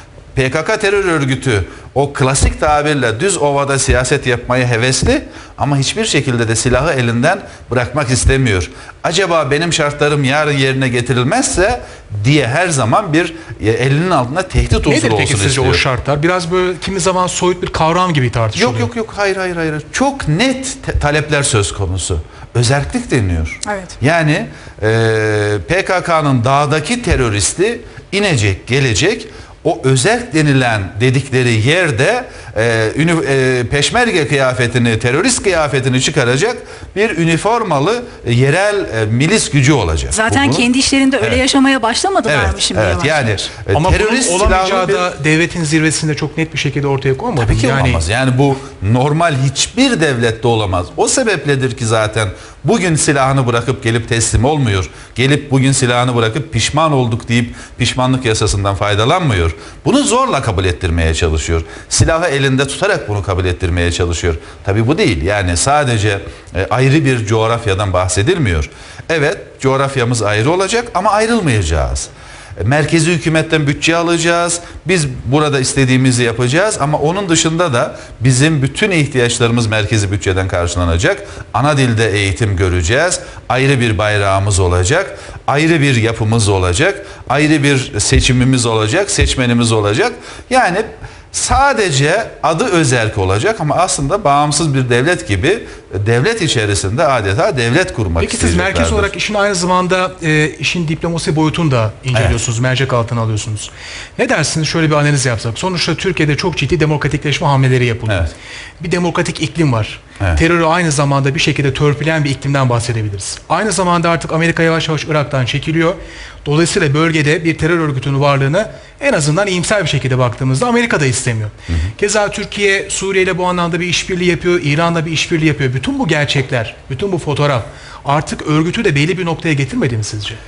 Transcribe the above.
PKK terör örgütü o klasik tabirle düz ovada siyaset yapmaya hevesli ama hiçbir şekilde de silahı elinden bırakmak istemiyor. Acaba benim şartlarım yarın yerine getirilmezse diye her zaman bir e, elinin altında tehdit unsuru Nedir olsun peki sizce istiyor. o şartlar? Biraz böyle kimi zaman soyut bir kavram gibi tartışılıyor. Yok yok yok hayır hayır hayır. Çok net te- talepler söz konusu. Özellik deniyor. Evet. Yani e, PKK'nın dağdaki teröristi inecek, gelecek. O özel denilen dedikleri yerde e, ünü- e, peşmerge kıyafetini, terörist kıyafetini çıkaracak bir üniformalı e, yerel e, milis gücü olacak. Zaten Bu- kendi işlerinde öyle Evet. yaşamaya başlamadılar mı Evet, şimdi evet. yavaş Yani e, Ama terörist olamayacağı bir- da devletin zirvesinde çok net bir şekilde ortaya konmadı. Tabii ki yani, olamaz. Yani bu normal hiçbir devlette olamaz. O sebepledir ki zaten bugün silahını bırakıp gelip teslim olmuyor. Gelip bugün silahını bırakıp pişman olduk deyip pişmanlık yasasından faydalanmıyor. Bunu zorla kabul ettirmeye çalışıyor. Silahı elinde tutarak bunu kabul ettirmeye çalışıyor. Tabii bu değil. Yani sadece e, ayrı bir coğrafyadan bahsedilmiyor. Evet, coğrafyamız ayrı olacak ama ayrılmayacağız. Merkezi hükümetten bütçe alacağız. Biz burada istediğimizi yapacağız ama onun dışında da bizim bütün ihtiyaçlarımız merkezi bütçeden karşılanacak. Ana dilde eğitim göreceğiz. Ayrı bir bayrağımız olacak. Ayrı bir yapımız olacak. Ayrı bir seçimimiz olacak. Seçmenimiz olacak. Yani sadece adı özerk olacak ama aslında bağımsız bir devlet gibi devlet içerisinde adeta devlet kurmak Peki siz merkez olarak işin aynı zamanda e, işin diplomasi boyutunu da inceliyorsunuz, mercek altına alıyorsunuz. Ne dersiniz şöyle bir analiz yapsak? Sonuçta Türkiye'de çok ciddi demokratikleşme hamleleri yapılıyor. Evet. Bir demokratik iklim var. Evet. Terörü aynı zamanda bir şekilde törpüleyen bir iklimden bahsedebiliriz. Aynı zamanda artık Amerika yavaş yavaş Irak'tan çekiliyor. Dolayısıyla bölgede bir terör örgütünün varlığını en azından iyimser bir şekilde baktığımızda Amerika da istemiyor. Keza Türkiye Suriye ile bu anlamda bir işbirliği yapıyor, İran'la bir işbirliği yapıyor. Bütün bu gerçekler, bütün bu fotoğraf artık örgütü de belli bir noktaya getirmedi mi sizce?